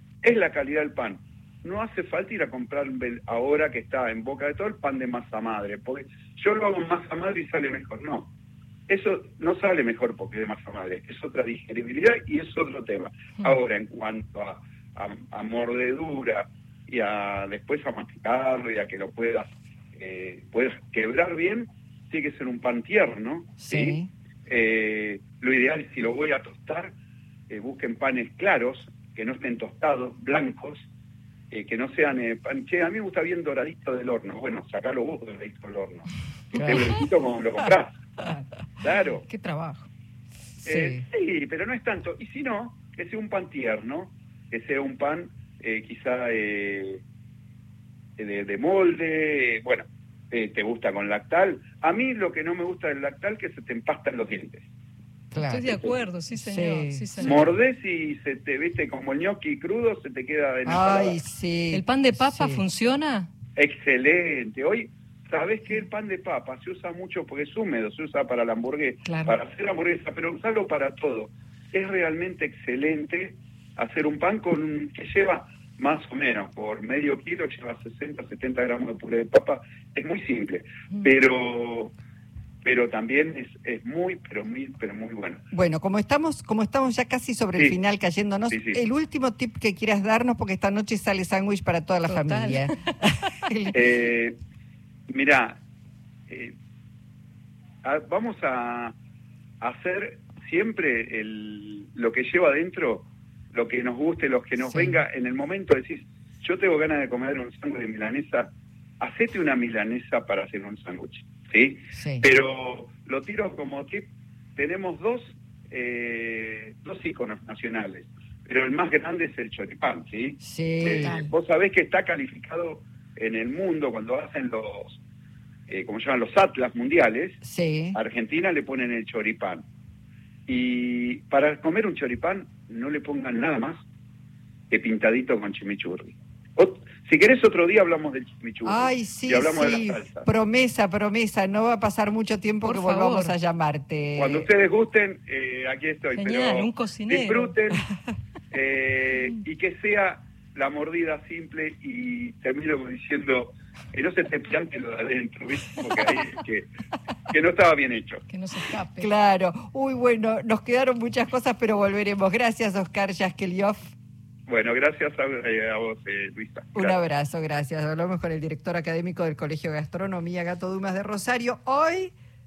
Es la calidad del pan. No hace falta ir a comprar ahora que está en boca de todo el pan de masa madre, porque yo lo hago en masa madre y sale mejor. No, eso no sale mejor porque es de masa madre, es otra digeribilidad y es otro tema. Mm. Ahora, en cuanto a, a, mordedura y a después a masticarlo y a que lo puedas, eh, puedas quebrar bien, tiene que ser un pan tierno, ¿sí? Eh, lo ideal, si lo voy a tostar, eh, busquen panes claros, que no estén tostados, blancos, eh, que no sean eh, pan. Che, a mí me gusta bien doradito del horno. Bueno, sacalo vos doradito del horno. Que esté como lo comprás. Claro. Qué trabajo. Sí. sí. pero no es tanto. Y si no, que sea un pan tierno, que sea un pan quizá de, de molde, bueno, te gusta con lactal. A mí lo que no me gusta del lactal es que se te empastan los dientes. Estoy de acuerdo, sí señor, sí. Mordés y se te viste como el gnocchi crudo, se te queda en Ay, sí. ¿El pan de papa funciona? Excelente. Hoy, ¿sabes que el pan de papa se usa mucho porque es húmedo? Se usa para la hamburguesa, para hacer hamburguesa, pero usarlo para todo. Es realmente excelente hacer un pan con que lleva más o menos por medio kilo lleva 60, 70 gramos de puré de papa. Es muy simple, mm. pero pero también es, es muy, pero muy, pero muy bueno. Bueno, como estamos, como estamos ya casi sobre el final cayéndonos, el último tip que quieras darnos, porque esta noche sale sándwich para toda la familia. eh, mira, eh, vamos a hacer siempre el, lo que lleva adentro lo que nos guste, lo que nos venga, en el momento decís, yo tengo ganas de comer un sándwich de milanesa, hacete una milanesa para hacer un sándwich, ¿sí? Pero lo tiro como tip, tenemos dos, eh, dos íconos nacionales, pero el más grande es el choripán, ¿sí? Sí. Eh, vos sabés que está calificado en el mundo cuando hacen los, eh, como llaman, los atlas mundiales, sí. Argentina le ponen el choripán. Y para comer un choripán no le pongan nada más que pintadito con chimichurri. si querés otro día hablamos del chimichurri. Ay, sí, sí. Promesa, promesa. No va a pasar mucho tiempo que volvamos a llamarte. Cuando ustedes gusten, eh, aquí estoy. Genial, pero un cocinero. Disfruten eh, y que sea la mordida simple y termino diciendo que no se te plante lo de adentro, ¿viste? Porque ahí que, que no estaba bien hecho. Que no se escape. Claro. Uy, bueno, nos quedaron muchas cosas, pero volveremos. Gracias, Oscar Yaskeliov. Bueno, gracias a, eh, vos, eh, Luisa. Un abrazo, gracias. Hablamos con el director académico del Colegio de Gastronomía, Gato Dumas de Rosario. Hoy